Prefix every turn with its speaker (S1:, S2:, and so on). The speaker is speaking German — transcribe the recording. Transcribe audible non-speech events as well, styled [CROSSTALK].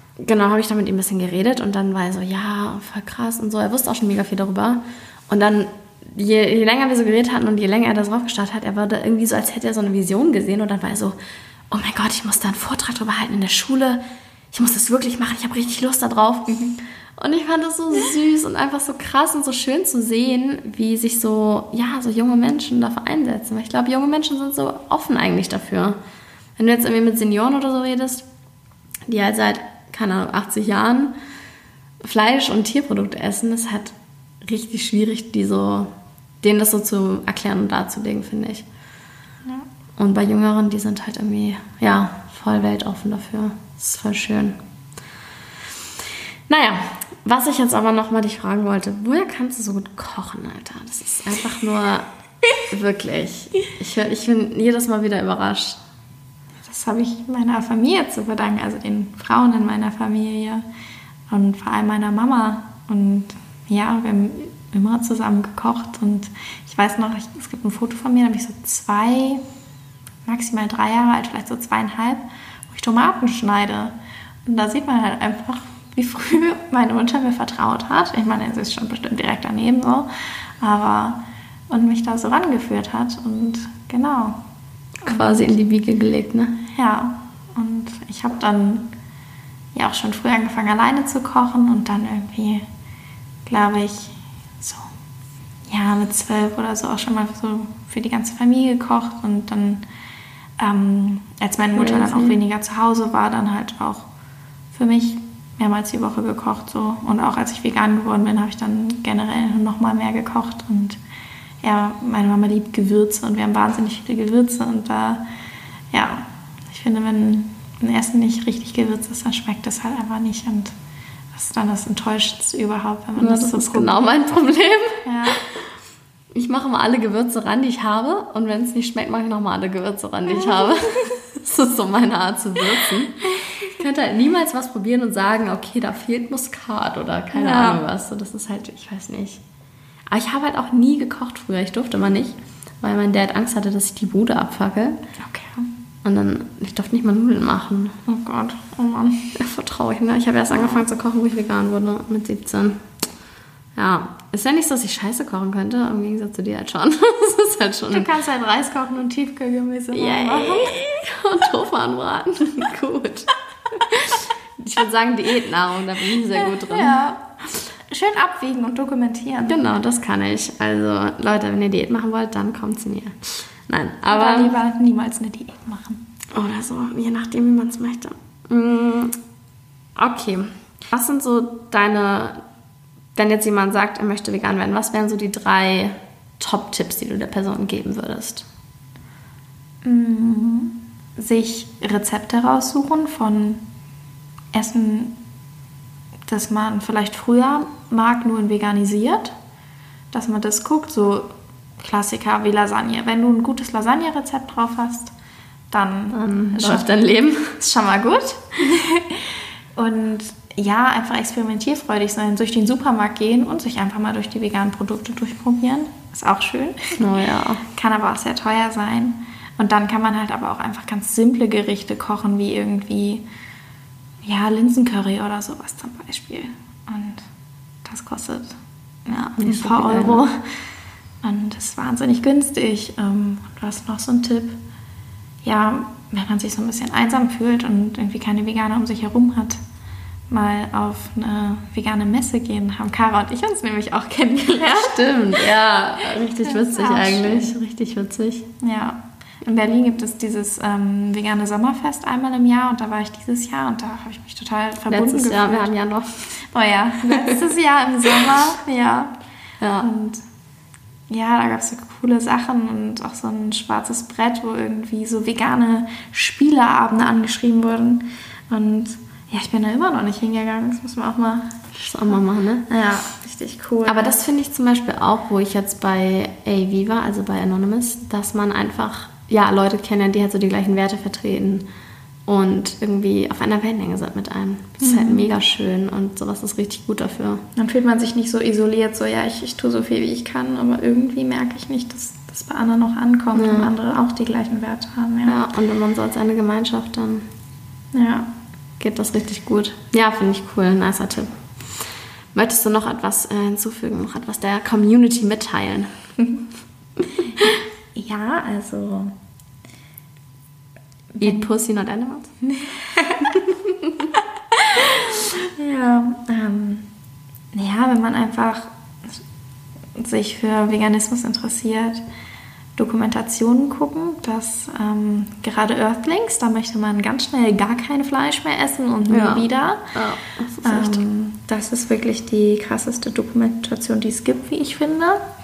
S1: genau, habe ich da mit ihm ein bisschen geredet und dann war er so, ja, voll krass und so. Er wusste auch schon mega viel darüber. Und dann je, je, länger wir so geredet hatten und je länger er da drauf gestartet hat, er war da irgendwie so, als hätte er so eine Vision gesehen und dann war er so, oh mein Gott, ich muss da einen Vortrag drüber halten in der Schule. Ich muss das wirklich machen, ich habe richtig Lust darauf. Mhm. Und ich fand das so süß und einfach so krass und so schön zu sehen, wie sich so, ja, so junge Menschen dafür einsetzen. Weil ich glaube, junge Menschen sind so offen eigentlich dafür. Wenn du jetzt irgendwie mit Senioren oder so redest, die halt seit, keine Ahnung, 80 Jahren Fleisch und Tierprodukte essen, ist halt richtig schwierig, die so denen das so zu erklären und darzulegen, finde ich. Und bei Jüngeren, die sind halt irgendwie, ja, voll weltoffen dafür. Das ist voll schön. Naja, was ich jetzt aber nochmal dich fragen wollte, woher kannst du so gut kochen, Alter? Das ist einfach nur [LAUGHS] wirklich. Ich, ich bin jedes Mal wieder überrascht.
S2: Das habe ich meiner Familie zu verdanken, also den Frauen in meiner Familie und vor allem meiner Mama. Und ja, wir haben immer zusammen gekocht. Und ich weiß noch, ich, es gibt ein Foto von mir, da bin ich so zwei, maximal drei Jahre alt, vielleicht so zweieinhalb, wo ich Tomaten schneide. Und da sieht man halt einfach, wie früh [LAUGHS] meine Mutter mir vertraut hat. Ich meine, sie ist schon bestimmt direkt daneben so, aber und mich da so rangeführt hat und genau.
S1: Quasi in die Wiege gelegt, ne?
S2: Ja. Und ich habe dann ja auch schon früh angefangen, alleine zu kochen und dann irgendwie, glaube ich, ja, mit zwölf oder so auch schon mal so für die ganze Familie gekocht und dann, ähm, als meine Mutter dann auch weniger zu Hause war, dann halt auch für mich mehrmals die Woche gekocht so. Und auch als ich vegan geworden bin, habe ich dann generell noch mal mehr gekocht. Und ja, meine Mama liebt Gewürze und wir haben wahnsinnig viele Gewürze. Und da, ja, ich finde, wenn ein Essen nicht richtig gewürzt ist, dann schmeckt es halt einfach nicht. Und das ist dann das Enttäuschendste überhaupt, wenn man ja, das, das so
S1: ist genau mein Problem. Ja. Ich mache mal alle Gewürze ran, die ich habe. Und wenn es nicht schmeckt, mache ich nochmal alle Gewürze ran, die ich habe. [LAUGHS] das ist so meine Art zu würzen. Ich könnte halt niemals was probieren und sagen, okay, da fehlt Muskat oder keine ja. Ahnung was. So, das ist halt, ich weiß nicht. Aber ich habe halt auch nie gekocht früher. Ich durfte mal nicht, weil mein Dad Angst hatte, dass ich die Bude abfacke.
S2: Okay.
S1: Und dann, ich durfte nicht mal Nudeln machen.
S2: Oh Gott, oh Mann.
S1: Ja, vertraue ne? Ich habe erst angefangen zu kochen, wo ich vegan wurde, mit 17. Ja, ist ja nicht so, dass ich Scheiße kochen könnte, im Gegensatz zu dir halt schon. [LAUGHS] das ist halt schon.
S2: Du kannst halt Reis kochen und Tiefkühlgemüse
S1: Yay. machen. und Tofu anbraten. [LAUGHS] Gut. Ich würde sagen Diätnahrung, da bin ich sehr gut drin.
S2: Ja. Schön abwiegen und dokumentieren.
S1: Genau, das kann ich. Also Leute, wenn ihr Diät machen wollt, dann kommt zu mir. Nein, aber...
S2: Oder lieber niemals eine Diät machen.
S1: Oder so, je nachdem, wie man es möchte. Mm, okay. Was sind so deine, wenn jetzt jemand sagt, er möchte vegan werden, was wären so die drei Top-Tipps, die du der Person geben würdest?
S2: Mm, sich Rezepte raussuchen von Essen, das man vielleicht früher mag, nur in veganisiert. Dass man das guckt, so Klassiker wie Lasagne. Wenn du ein gutes Lasagne-Rezept drauf hast, dann,
S1: dann läuft dein Leben.
S2: Ist schon mal gut. [LAUGHS] und ja, einfach experimentierfreudig sein, durch den Supermarkt gehen und sich einfach mal durch die veganen Produkte durchprobieren. Ist auch schön.
S1: Oh ja.
S2: Kann aber auch sehr teuer sein. Und dann kann man halt aber auch einfach ganz simple Gerichte kochen, wie irgendwie, ja, Linsencurry oder sowas zum Beispiel. Und das kostet ja, ein paar Euro. Und ist wahnsinnig günstig. Ähm, du hast noch so einen Tipp. Ja, wenn man sich so ein bisschen einsam fühlt und irgendwie keine Veganer um sich herum hat, mal auf eine vegane Messe gehen, haben Kara und ich uns nämlich auch [LAUGHS] kennengelernt.
S1: Stimmt, ja, richtig witzig eigentlich, schön. richtig witzig.
S2: Ja, in Berlin gibt es dieses ähm, vegane Sommerfest einmal im Jahr und da war ich dieses Jahr und da habe ich mich total verbunden
S1: Letztes gefühlt. Jahr, wir haben ja noch.
S2: Oh ja, letztes Jahr im [LAUGHS] Sommer, ja. Ja. Und ja, da gab es so coole Sachen und auch so ein schwarzes Brett, wo irgendwie so vegane Spieleabende angeschrieben wurden. Und ja, ich bin da immer noch nicht hingegangen. Das muss man auch mal.
S1: Das auch mal machen, ne?
S2: Ja, richtig cool.
S1: Aber das finde ich zum Beispiel auch, wo ich jetzt bei AV war, also bei Anonymous, dass man einfach ja, Leute kennt, die halt so die gleichen Werte vertreten und irgendwie auf einer Wellenlänge sind mit einem. Das ist halt mhm. halt mega schön und sowas ist richtig gut dafür.
S2: Dann fühlt man sich nicht so isoliert, so ja, ich, ich tue so viel, wie ich kann, aber irgendwie merke ich nicht, dass das bei anderen noch ankommt ja. und andere auch die gleichen Werte haben. Ja,
S1: ja und wenn man so als eine Gemeinschaft dann
S2: ja.
S1: Geht das richtig gut. Ja, finde ich cool, nicer Tipp. Möchtest du noch etwas äh, hinzufügen, noch etwas der Community mitteilen? [LAUGHS]
S2: ja, also
S1: Eat Pussy, not animals? [LAUGHS]
S2: ja, ähm, ja, wenn man einfach sich für Veganismus interessiert, Dokumentationen gucken, dass ähm, gerade Earthlings, da möchte man ganz schnell gar kein Fleisch mehr essen und nie ja. wieder. Ja, das, ist ähm, das ist wirklich die krasseste Dokumentation, die es gibt, wie ich finde.